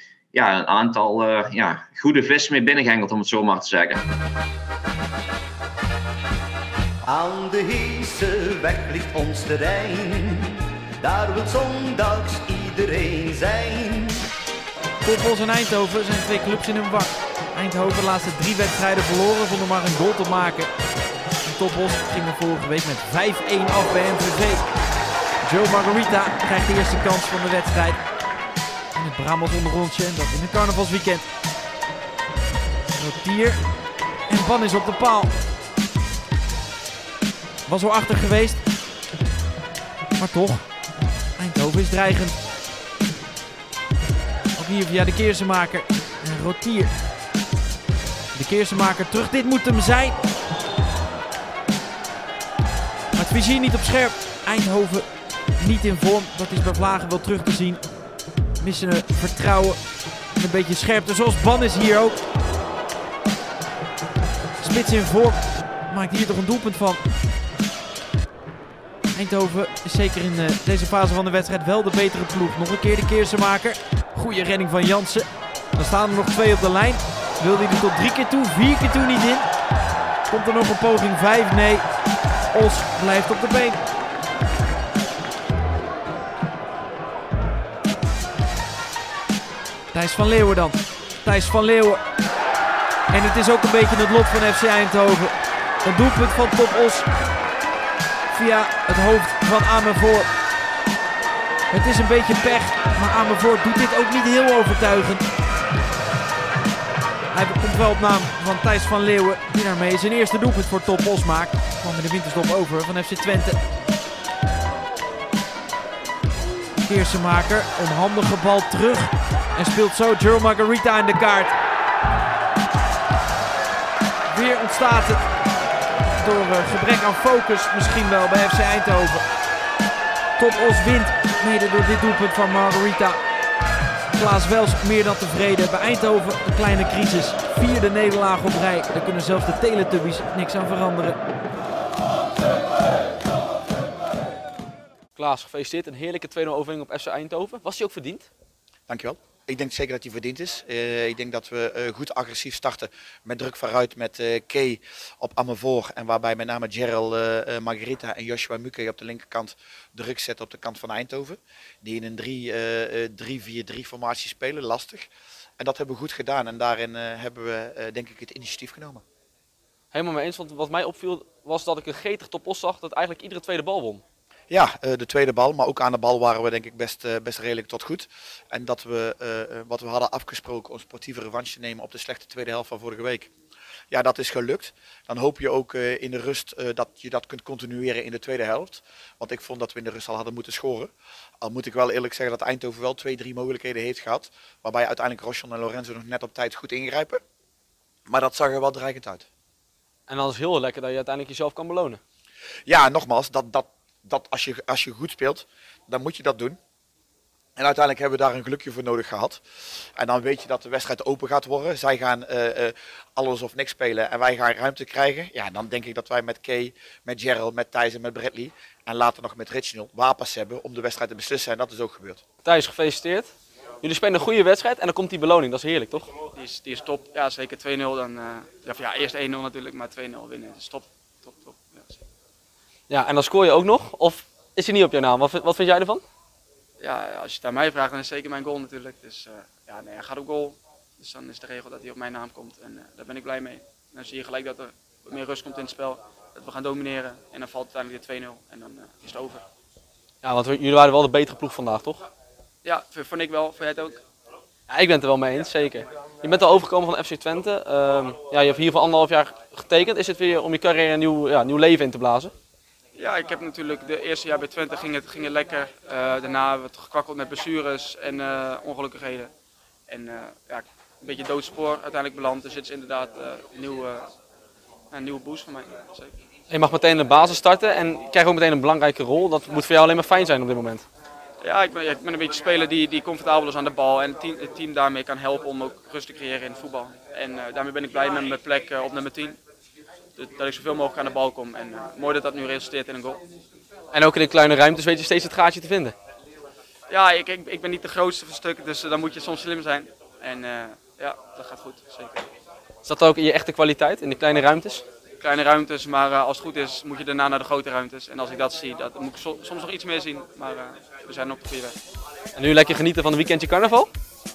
ja, een aantal ja, goede vis mee binnengehengeld, om het zo maar te zeggen. Aan de Heese weg ligt ons terrein, daar wil zondags iedereen zijn. Topos en Eindhoven zijn twee clubs in hun wak. Eindhoven de laatste drie wedstrijden verloren zonder maar een goal te maken. En Topos ging er vorige week met 5-1 af bij MVV. Joe Margarita krijgt de eerste kans van de wedstrijd. In het Brabant onderrondje en dat in het carnavalsweekend. Rotier en Ban is op de paal. Was wel achter geweest. Maar toch, Eindhoven is dreigend. Ook hier via de keersenmaker. En Rotier. De keersenmaker terug. Dit moet hem zijn. Maar het vizier niet op scherp. Eindhoven niet in vorm. Dat is bij Vlagen wel terug te zien. Missen vertrouwen. En een beetje scherpte. Zoals Ban is hier ook. Spits in vorm. Maakt hier toch een doelpunt van. Eindhoven is zeker in uh, deze fase van de wedstrijd wel de betere ploeg. Nog een keer de keersenmaker. Goede redding van Jansen. Dan staan er nog twee op de lijn. Wil hij er tot drie keer toe, vier keer toe niet in. Komt er nog een poging vijf? Nee. Os blijft op de been. Thijs van Leeuwen dan. Thijs van Leeuwen. En het is ook een beetje het lot van FC Eindhoven. Een doelpunt van Top Os via het hoofd van Amervoort. Het is een beetje pech, maar Amervoort doet dit ook niet heel overtuigend. Hij komt wel op naam van Thijs van Leeuwen, die daarmee zijn eerste doelpunt voor Top Os maakt. In de winterstop over van FC Twente. Keersenmaker, onhandige bal terug en speelt zo Joe Margarita in de kaart. Weer ontstaat het door uh, gebrek aan focus misschien wel bij FC Eindhoven. Top Os wint, mede door dit doelpunt van Margarita. Klaas Wels meer dan tevreden. Bij Eindhoven een kleine crisis. Vierde nederlaag op rij. Daar kunnen zelfs de Teletubbies niks aan veranderen. Klaas, gefeliciteerd. Een heerlijke 2-0 overwinning op FC Eindhoven. Was hij ook verdiend? Dankjewel. Ik denk zeker dat hij verdiend is. Uh, ik denk dat we uh, goed agressief starten met druk vooruit met uh, Kay op Amevoor. En waarbij met name Gerald Margarita en Joshua Muke op de linkerkant druk zetten op de kant van Eindhoven. Die in een 3-4-3 formatie spelen, lastig. En dat hebben we goed gedaan en daarin hebben we denk ik het initiatief genomen. Helemaal mee eens, want wat mij opviel was dat ik een getig topos zag dat eigenlijk iedere tweede bal won. Ja, eh, de tweede bal, maar ook aan de bal waren we denk ik best, eh, best redelijk tot goed. En dat we eh, wat we hadden afgesproken om sportieve revanche te nemen op de slechte tweede helft van vorige week. Ja, dat is gelukt. Dan hoop je ook in de rust dat je dat kunt continueren in de tweede helft. Want ik vond dat we in de rust al hadden moeten scoren. Al moet ik wel eerlijk zeggen dat Eindhoven wel twee, drie mogelijkheden heeft gehad. Waarbij uiteindelijk Rochon en Lorenzo nog net op tijd goed ingrijpen. Maar dat zag er wel dreigend uit. En dan is heel lekker dat je uiteindelijk jezelf kan belonen. Ja, nogmaals, dat, dat, dat als je, als je goed speelt, dan moet je dat doen. En uiteindelijk hebben we daar een gelukje voor nodig gehad. En dan weet je dat de wedstrijd open gaat worden. Zij gaan uh, uh, alles of niks spelen en wij gaan ruimte krijgen. Ja, dan denk ik dat wij met Kay, met Gerald, met Thijs en met Bradley en later nog met Reginald wapens hebben om de wedstrijd te beslissen. En dat is ook gebeurd. Thijs, gefeliciteerd. Jullie spelen een goede wedstrijd en dan komt die beloning. Dat is heerlijk, toch? Die is, die is top. Ja, zeker 2-0. Dan, uh, ja, eerst 1-0 natuurlijk, maar 2-0 winnen. Dat is top. Ja, en dan scoor je ook nog? Of is hij niet op jouw naam? Wat, wat vind jij ervan? Ja, als je het aan mij vraagt, dan is het zeker mijn goal natuurlijk. Dus uh, ja, nee, hij gaat op goal. Dus dan is de regel dat hij op mijn naam komt. En uh, daar ben ik blij mee. En dan zie je gelijk dat er meer rust komt in het spel. Dat we gaan domineren. En dan valt uiteindelijk weer 2-0. En dan uh, is het over. Ja, want jullie waren wel de betere ploeg vandaag, toch? Ja, vond ik wel. Vond jij het ook? Ja, ik ben het er wel mee eens, zeker. Je bent al overgekomen van FC Twente. Uh, ja, je hebt hier voor anderhalf jaar getekend. Is het weer om je carrière een nieuw, ja, nieuw leven in te blazen? Ja, ik heb natuurlijk de eerste jaar bij Twente ging het, ging het lekker. Uh, daarna hebben we gekwakkeld met blessures en uh, ongelukkigheden. En uh, ja, een beetje doodspoor uiteindelijk beland. Dus het is inderdaad een, nieuwe, een nieuwe boost voor mij. Zeker. Je mag meteen de basis starten en krijgt ook meteen een belangrijke rol. Dat moet voor jou alleen maar fijn zijn op dit moment. Ja, ik ben, ik ben een beetje speler die, die comfortabel is aan de bal en het team, het team daarmee kan helpen om ook rust te creëren in het voetbal. En daarmee ben ik blij met mijn plek op nummer 10. Dat, ik zoveel mogelijk aan de bal kom. En mooi dat dat nu resulteert in een goal. En ook in de kleine ruimtes weet je steeds het gaatje te vinden. Ja, ik, ik, ik ben niet de grootste van stukken, dus dan moet je soms slim zijn. En ja, dat gaat goed, zeker. Is dat ook je echte kwaliteit, in de kleine ruimtes? Kleine ruimtes, maar als het goed is moet je daarna naar de grote ruimtes. En als ik dat zie, dat, dan moet ik soms nog iets meer zien, maar we zijn op de goede weg. En nu lekker genieten van een weekendje carnaval?